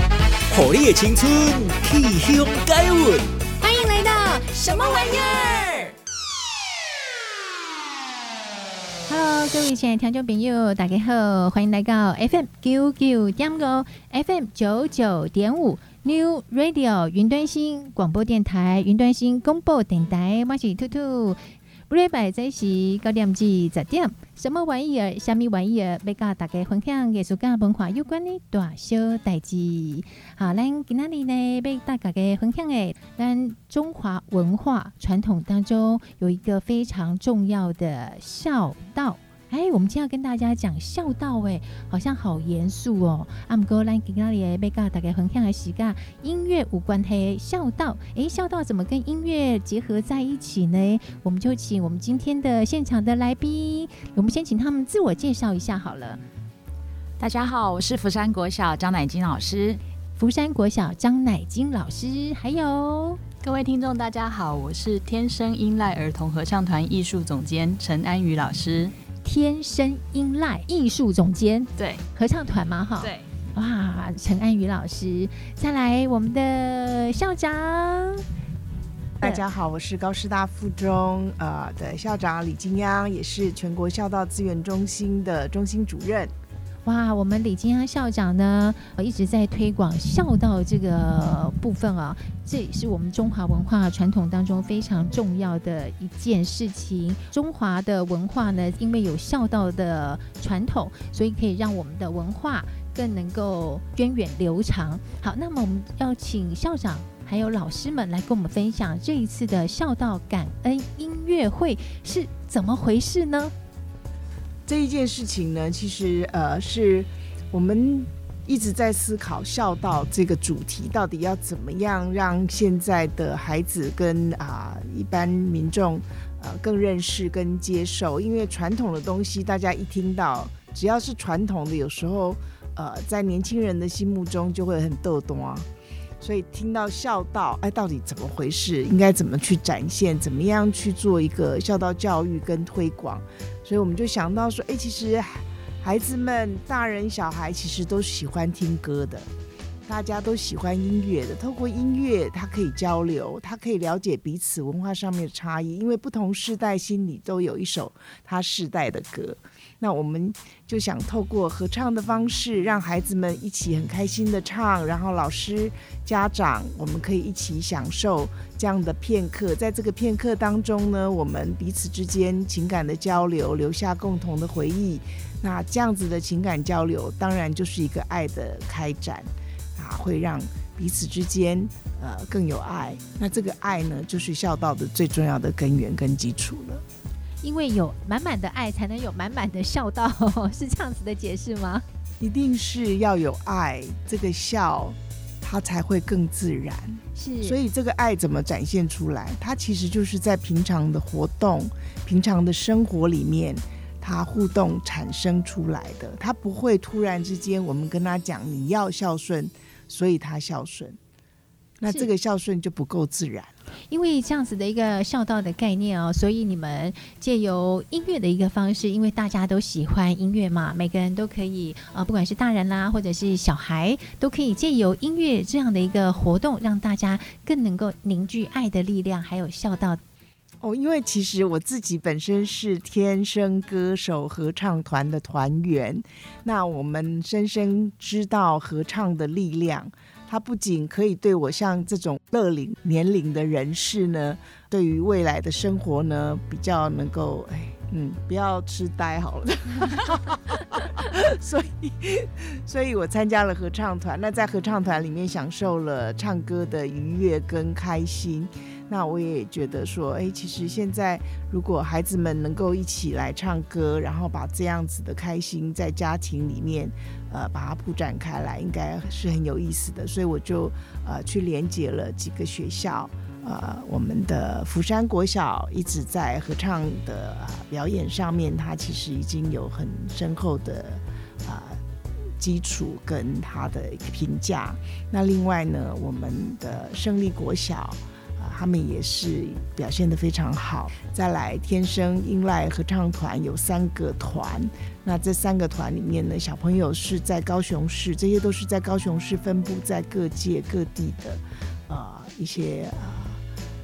火力的青春，气象改运。欢迎来到什么玩意儿？Hello，各位亲爱的听众朋友，大家好，欢迎来到 FM 九九点五，FM 九九点五 New Radio 云端新广播电台，云端新广播电台，我是兔兔。不礼拜在是九点至十点，什么玩意儿？什么玩意儿？被告大家分享艺术家文化有关的大小代志。好，咱今天呢，被大家给分享诶，咱中华文化传统当中有一个非常重要的孝道。哎，我们今天要跟大家讲孝道，哎，好像好严肃哦。阿姆哥，来给那里被告大家分享的是跟音乐无关嘿孝道。哎，孝道怎么跟音乐结合在一起呢？我们就请我们今天的现场的来宾，我们先请他们自我介绍一下好了。大家好，我是福山国小张乃金老师。福山国小张乃金老师，还有各位听众，大家好，我是天生音赖儿童合唱团艺术总监陈安宇老师。天生音赖艺术总监，对，合唱团嘛，哈，对，哇，陈安宇老师，再来我们的校长，大家好，我是高师大附中呃的校长李金央，也是全国校道资源中心的中心主任。哇，我们李金安校长呢，一直在推广孝道这个部分啊，这也是我们中华文化传统当中非常重要的一件事情。中华的文化呢，因为有孝道的传统，所以可以让我们的文化更能够源远流长。好，那么我们要请校长还有老师们来跟我们分享这一次的孝道感恩音乐会是怎么回事呢？这一件事情呢，其实呃，是我们一直在思考孝道这个主题，到底要怎么样让现在的孩子跟啊、一般民众呃更认识跟接受。因为传统的东西，大家一听到只要是传统的，有时候呃在年轻人的心目中就会很逗动啊。所以听到孝道，哎，到底怎么回事？应该怎么去展现？怎么样去做一个孝道教育跟推广？所以我们就想到说，哎，其实孩子们、大人、小孩其实都喜欢听歌的，大家都喜欢音乐的。透过音乐，他可以交流，他可以了解彼此文化上面的差异，因为不同世代心里都有一首他世代的歌。那我们就想透过合唱的方式，让孩子们一起很开心的唱，然后老师、家长，我们可以一起享受这样的片刻。在这个片刻当中呢，我们彼此之间情感的交流，留下共同的回忆。那这样子的情感交流，当然就是一个爱的开展啊，会让彼此之间呃更有爱。那这个爱呢，就是孝道的最重要的根源跟基础了。因为有满满的爱，才能有满满的孝道，是这样子的解释吗？一定是要有爱，这个孝，它才会更自然。是，所以这个爱怎么展现出来？它其实就是在平常的活动、平常的生活里面，它互动产生出来的。它不会突然之间，我们跟他讲你要孝顺，所以他孝顺。那这个孝顺就不够自然，因为这样子的一个孝道的概念哦，所以你们借由音乐的一个方式，因为大家都喜欢音乐嘛，每个人都可以啊、呃，不管是大人啦，或者是小孩，都可以借由音乐这样的一个活动，让大家更能够凝聚爱的力量，还有孝道。哦，因为其实我自己本身是天生歌手合唱团的团员，那我们深深知道合唱的力量。它不仅可以对我像这种乐龄年龄的人士呢，对于未来的生活呢，比较能够哎，嗯，不要痴呆好了。所以，所以我参加了合唱团。那在合唱团里面享受了唱歌的愉悦跟开心。那我也觉得说，哎，其实现在如果孩子们能够一起来唱歌，然后把这样子的开心在家庭里面，呃，把它铺展开来，应该是很有意思的。所以我就呃去连接了几个学校，呃，我们的福山国小一直在合唱的表演上面，它其实已经有很深厚的啊、呃、基础跟它的一个评价。那另外呢，我们的胜利国小。他们也是表现得非常好。再来，天生音籁合唱团有三个团，那这三个团里面呢，小朋友是在高雄市，这些都是在高雄市分布在各界各地的呃一些呃